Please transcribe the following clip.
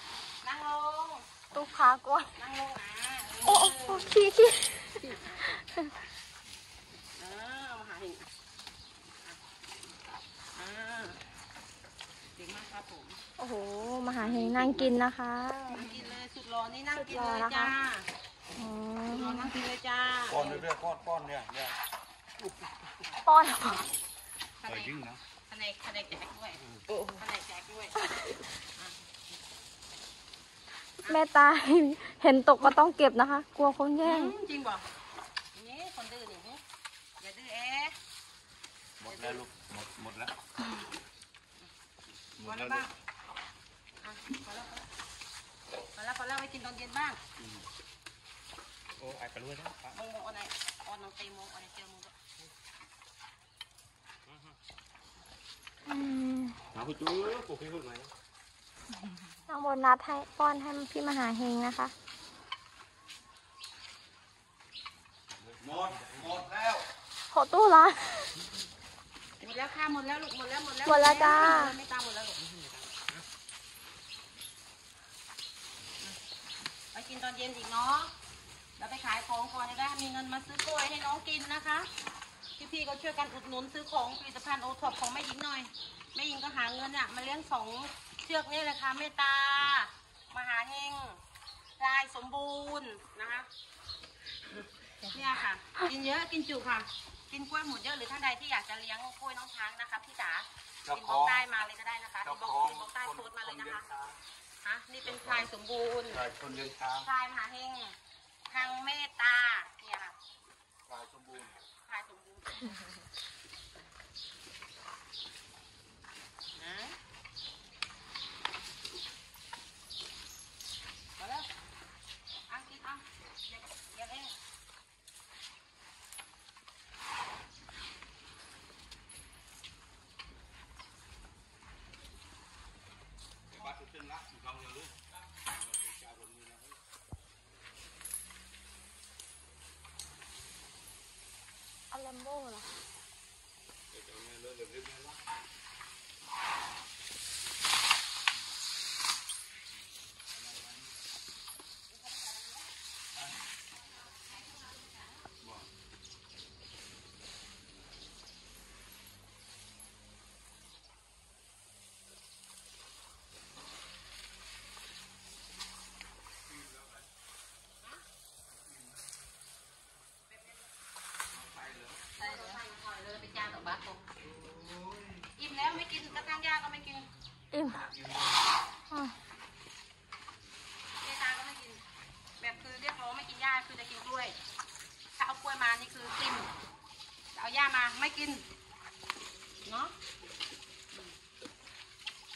นั่งลงตุ๊กขากล้วยนั่งลงอะโอ้โอ้โอ้ขี้ขี้ เออเอามาหาเห็น ครับผมโอ้โหมหาเฮงนั่งกินนะคะนั่งกินเลยสุดรอนี่นั่งกินสุดเลรอยนะคะจ้าอ๋อสุดรอนั่งกินเลยจ้าก้อนเรื่อยๆก้อนก้อนเนี่ยเนี่ยป้อนแผใส่นกยิ่งนะแผนกแผนกแจกด้วยแผนกแจกด้วยแม่ตาเห็นตกก็ต้องเก็บนะคะ กลัวคนแย่งอืมจริงบ่นี่คนดื้อนี่อย่าดื้อเอ๊ะหมดแล้วลูกหมดหมดแล้วหม พอดแล้แล้ววบ้างอะพอแล้วพอแล้วพอแล้วไปกินตอนเย็นบ้างโอ้ไอ้ไปรู้นะมงมงเอาไหนเอาน้องเตยมงเอาไหนเจอมงด้วยอืมหาผู้จู้ปลูกให้พูดไหมน้องโบนัสให้ป้อนให้พี่มหาเฮงนะคะ หมด หมดแล้ว ขอตู้ละ หมดแล้วค่ะหมดแล้วลูกหมดแล้วหมดแล้วหมดแล้วจ้า ไม่ตามหมดแล้วลูกไป กินตอนเย็นอีกเนาะแล้วไปขายของก่อนจะได้มีเงินมาซื้อกล้วยให้น้องกินนะคะพี่ๆก็ช่วยกันอุดหนุนซื้อของผลิตภัณฑ์โอท็อปของแม่หญิงหน่อยแม่หญิงก็หาเงินเนี่ยมาเลี้ยงสองเชือกนี่เลยค่ะเมตตามหาเฮงรายสมบูรณ์นะคะเนี่ยค่ะ กินเยอะกินจุค่ะ กินกล้วยหมดเยอะหรือท่านใดที่อยากจะเลี้ยงกล้วยน้องช้างนะคะพี่จ๋าอินบ็อกซ์ใต้มาเลยก็ได้นะคะอินบ็อกซ์อินบ็อกายสมบูรณ์ใช่คนเลี้ยงช้างพลายมหาเฮงทางเมตตาเนี่ยค่ะกายสมบูรณ์พลายสมบูรณ์นะมาแล้วอังกินอังเดี๋ยวเดี๋ยวเองบ้านเป็นรักเราอย่ารู้เอาแลม โบ้เหรอ ใช่เลยปล่อยเลยไปจานดอกบัสผมอิ่มแล้วไม่กินกระทั่งย่าก็ไม่กิน อิ่มอะเจตาก็ไม่กิน แบบคือเรียกร้องไม่กินหญ้าคือจะกินกล้วย ถ้าเอากล้วยมานี่คือกินเอาหญ้ามาไม่กิน เนาะ